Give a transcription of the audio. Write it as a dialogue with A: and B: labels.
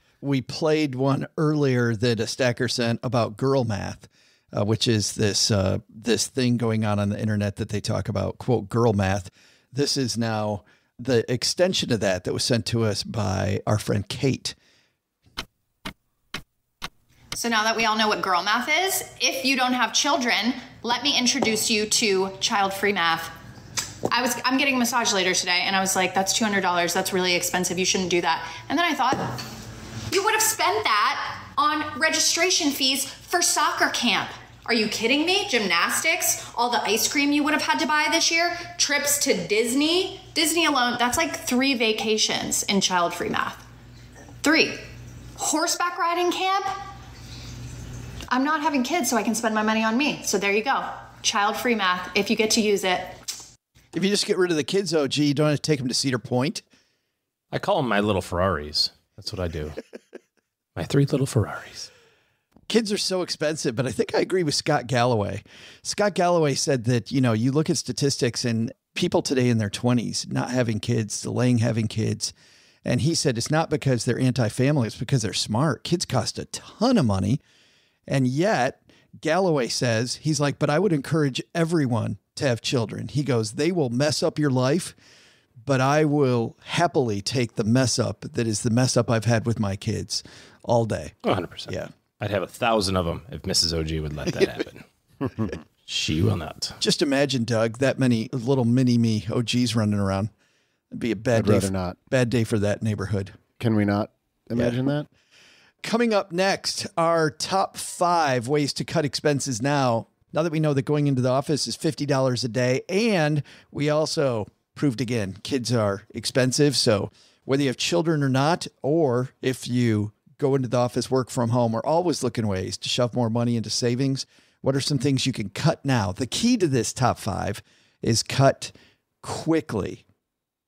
A: we played one earlier that a stacker sent about girl math, uh, which is this uh, this thing going on on the internet that they talk about quote girl math. This is now the extension of that that was sent to us by our friend Kate.
B: So now that we all know what girl math is, if you don't have children, let me introduce you to child-free math. I was I'm getting a massage later today and I was like that's $200. That's really expensive. You shouldn't do that. And then I thought you would have spent that on registration fees for soccer camp. Are you kidding me? Gymnastics, all the ice cream you would have had to buy this year, trips to Disney. Disney alone, that's like 3 vacations in child-free math. 3. Horseback riding camp, I'm not having kids, so I can spend my money on me. So there you go. Child free math. If you get to use it,
A: If you just get rid of the kids, OG, you don't have to take them to Cedar Point.
C: I call them my little Ferraris. That's what I do. my three little Ferraris.
A: Kids are so expensive, but I think I agree with Scott Galloway. Scott Galloway said that, you know, you look at statistics and people today in their 20s not having kids, delaying having kids. And he said it's not because they're anti family, it's because they're smart. Kids cost a ton of money. And yet, Galloway says, he's like, but I would encourage everyone to have children. He goes, they will mess up your life, but I will happily take the mess up that is the mess up I've had with my kids all day.
C: Oh, 100%.
A: Yeah.
C: I'd have a thousand of them if Mrs. OG would let that happen. she will not.
A: Just imagine, Doug, that many little mini me OGs running around. It'd be a bad
D: I'd
A: day.
D: rather
A: for,
D: not.
A: Bad day for that neighborhood.
D: Can we not imagine that?
A: Coming up next, our top five ways to cut expenses now. Now that we know that going into the office is $50 a day, and we also proved again kids are expensive. So whether you have children or not, or if you go into the office, work from home, we're always looking ways to shove more money into savings. What are some things you can cut now? The key to this top five is cut quickly.